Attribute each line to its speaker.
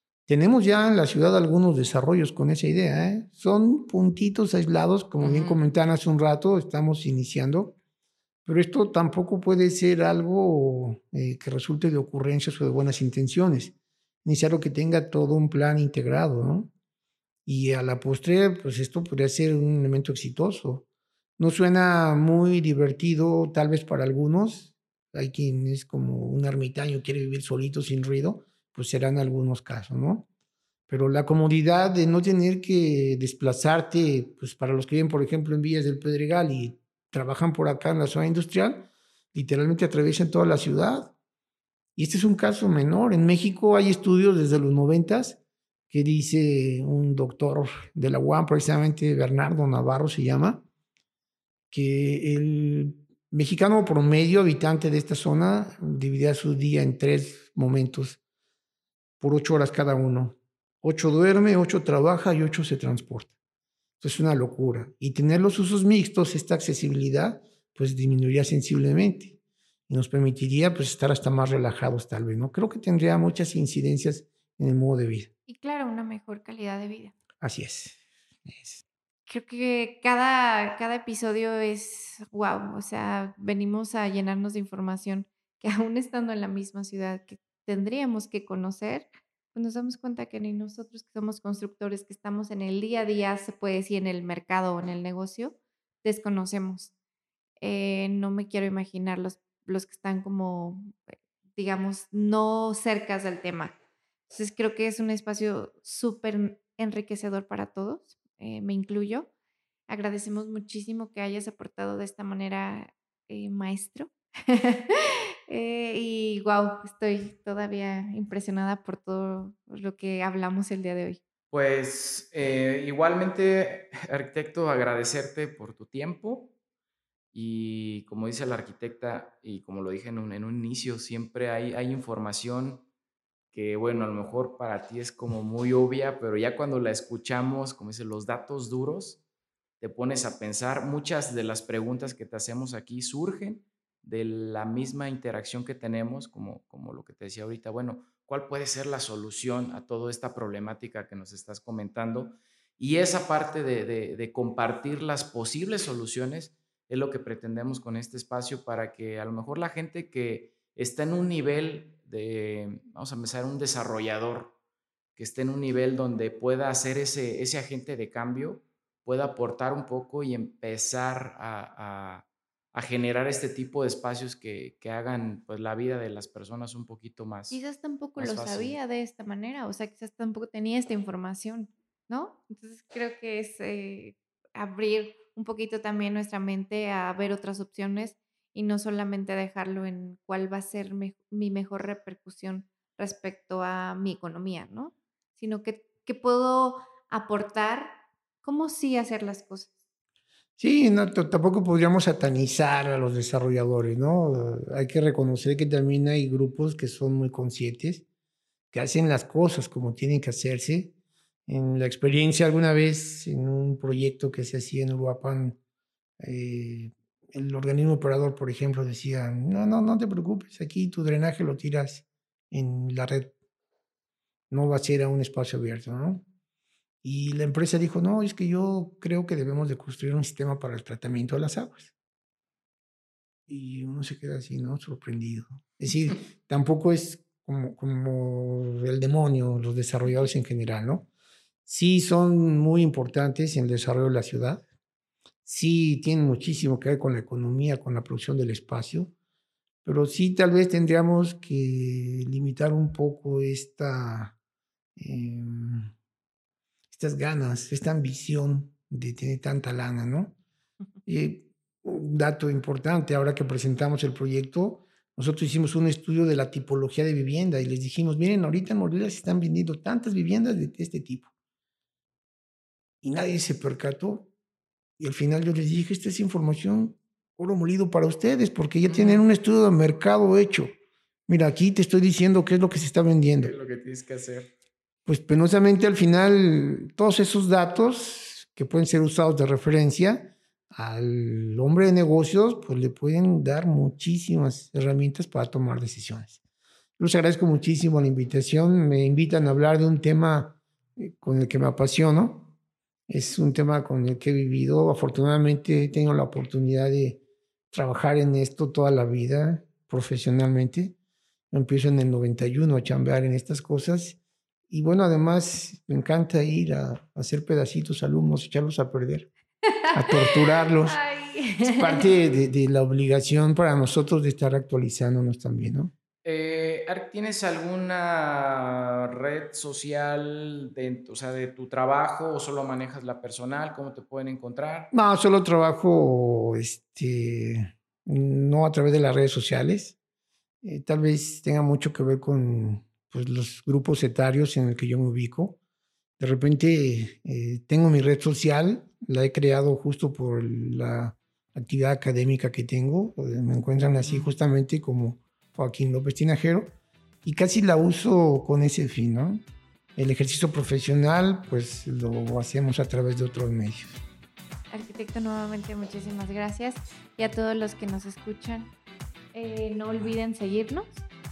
Speaker 1: Tenemos ya en la ciudad algunos desarrollos con esa idea. ¿eh? Son puntitos aislados, como bien comentaban hace un rato, estamos iniciando pero esto tampoco puede ser algo eh, que resulte de ocurrencias o de buenas intenciones. Necesario que tenga todo un plan integrado, ¿no? Y a la postre, pues esto podría ser un elemento exitoso. No suena muy divertido, tal vez para algunos. Hay quien es como un ermitaño, quiere vivir solito, sin ruido, pues serán algunos casos, ¿no? Pero la comodidad de no tener que desplazarte, pues para los que viven, por ejemplo, en Villas del Pedregal y trabajan por acá en la zona industrial, literalmente atraviesan toda la ciudad. Y este es un caso menor. En México hay estudios desde los noventas que dice un doctor de la UAM, precisamente Bernardo Navarro se llama, que el mexicano promedio habitante de esta zona dividía su día en tres momentos por ocho horas cada uno. Ocho duerme, ocho trabaja y ocho se transporta es una locura. Y tener los usos mixtos, esta accesibilidad, pues disminuiría sensiblemente y nos permitiría pues estar hasta más relajados tal vez, ¿no? Creo que tendría muchas incidencias en el modo de vida.
Speaker 2: Y claro, una mejor calidad de vida.
Speaker 1: Así es.
Speaker 2: Creo que cada, cada episodio es wow, o sea, venimos a llenarnos de información que aún estando en la misma ciudad que tendríamos que conocer, pues nos damos cuenta que ni nosotros que somos constructores, que estamos en el día a día, se puede decir en el mercado o en el negocio, desconocemos. Eh, no me quiero imaginar los, los que están como, eh, digamos, no cercas del tema. Entonces creo que es un espacio súper enriquecedor para todos, eh, me incluyo. Agradecemos muchísimo que hayas aportado de esta manera, maestro. Eh, y wow, estoy todavía impresionada por todo lo que hablamos el día de hoy.
Speaker 3: Pues eh, igualmente, arquitecto, agradecerte por tu tiempo y como dice la arquitecta y como lo dije en un, en un inicio, siempre hay, hay información que bueno, a lo mejor para ti es como muy obvia, pero ya cuando la escuchamos, como dice, los datos duros, te pones a pensar, muchas de las preguntas que te hacemos aquí surgen de la misma interacción que tenemos, como, como lo que te decía ahorita, bueno, ¿cuál puede ser la solución a toda esta problemática que nos estás comentando? Y esa parte de, de compartir las posibles soluciones es lo que pretendemos con este espacio para que a lo mejor la gente que está en un nivel de, vamos a empezar, un desarrollador que esté en un nivel donde pueda hacer ese, ese agente de cambio, pueda aportar un poco y empezar a, a, generar este tipo de espacios que, que, hagan pues, la vida de las personas un poquito más.
Speaker 2: Quizás tampoco lo sabía de esta manera, o sea, quizás tampoco tenía esta información, ¿no? Entonces creo que es eh, abrir un poquito también nuestra mente a ver otras opciones y no solamente dejarlo en cuál va a ser mi mejor repercusión respecto a mi economía, ¿no? Sino que, que puedo aportar cómo sí hacer las cosas.
Speaker 1: Sí, no, tampoco podríamos satanizar a los desarrolladores, ¿no? Hay que reconocer que también hay grupos que son muy conscientes, que hacen las cosas como tienen que hacerse. En la experiencia alguna vez en un proyecto que se hacía en Uruapan, eh, el organismo operador, por ejemplo, decía, no, no, no te preocupes, aquí tu drenaje lo tiras en la red, no va a ser a un espacio abierto, ¿no? Y la empresa dijo, no, es que yo creo que debemos de construir un sistema para el tratamiento de las aguas. Y uno se queda así, ¿no? Sorprendido. Es decir, tampoco es como, como el demonio, los desarrolladores en general, ¿no? Sí son muy importantes en el desarrollo de la ciudad, sí tienen muchísimo que ver con la economía, con la producción del espacio, pero sí tal vez tendríamos que limitar un poco esta, em, estas ganas, esta ambición de tener tanta lana, ¿no? Eh, un dato importante, ahora que presentamos el proyecto, nosotros hicimos un estudio de la tipología de vivienda y les dijimos, miren, ahorita en Morelia se están vendiendo tantas viviendas de este tipo. Y nadie se percató y al final yo les dije, esta es información oro molido para ustedes, porque ya tienen un estudio de mercado hecho. Mira, aquí te estoy diciendo qué es lo que se está vendiendo.
Speaker 3: ¿Qué es lo que tienes que hacer?
Speaker 1: Pues penosamente al final, todos esos datos que pueden ser usados de referencia al hombre de negocios, pues le pueden dar muchísimas herramientas para tomar decisiones. Les agradezco muchísimo la invitación. Me invitan a hablar de un tema eh, con el que me apasiono es un tema con el que he vivido. Afortunadamente he tenido la oportunidad de trabajar en esto toda la vida profesionalmente. Empiezo en el 91 a chambear en estas cosas. Y bueno, además me encanta ir a, hacer pedacitos a alumnos, echarlos a perder, a torturarlos. Es parte de, de la obligación para nosotros de estar actualizándonos también, ¿no?
Speaker 3: Eh, ¿Tienes alguna red social de, o sea, de tu trabajo o solo manejas la personal? ¿Cómo te pueden encontrar?
Speaker 1: No, solo trabajo este, no a través de las redes sociales. Eh, tal vez tenga mucho que ver con pues, los grupos etarios en el que yo me ubico. De repente eh, tengo mi red social, la he creado justo por la actividad académica que tengo. Me encuentran así justamente como Joaquín López Tinajero, y casi la uso con ese fin, ¿no? El ejercicio profesional, pues lo hacemos a través de otros medios.
Speaker 2: Arquitecto, nuevamente muchísimas gracias. Y a todos los que nos escuchan, eh, no olviden seguirnos.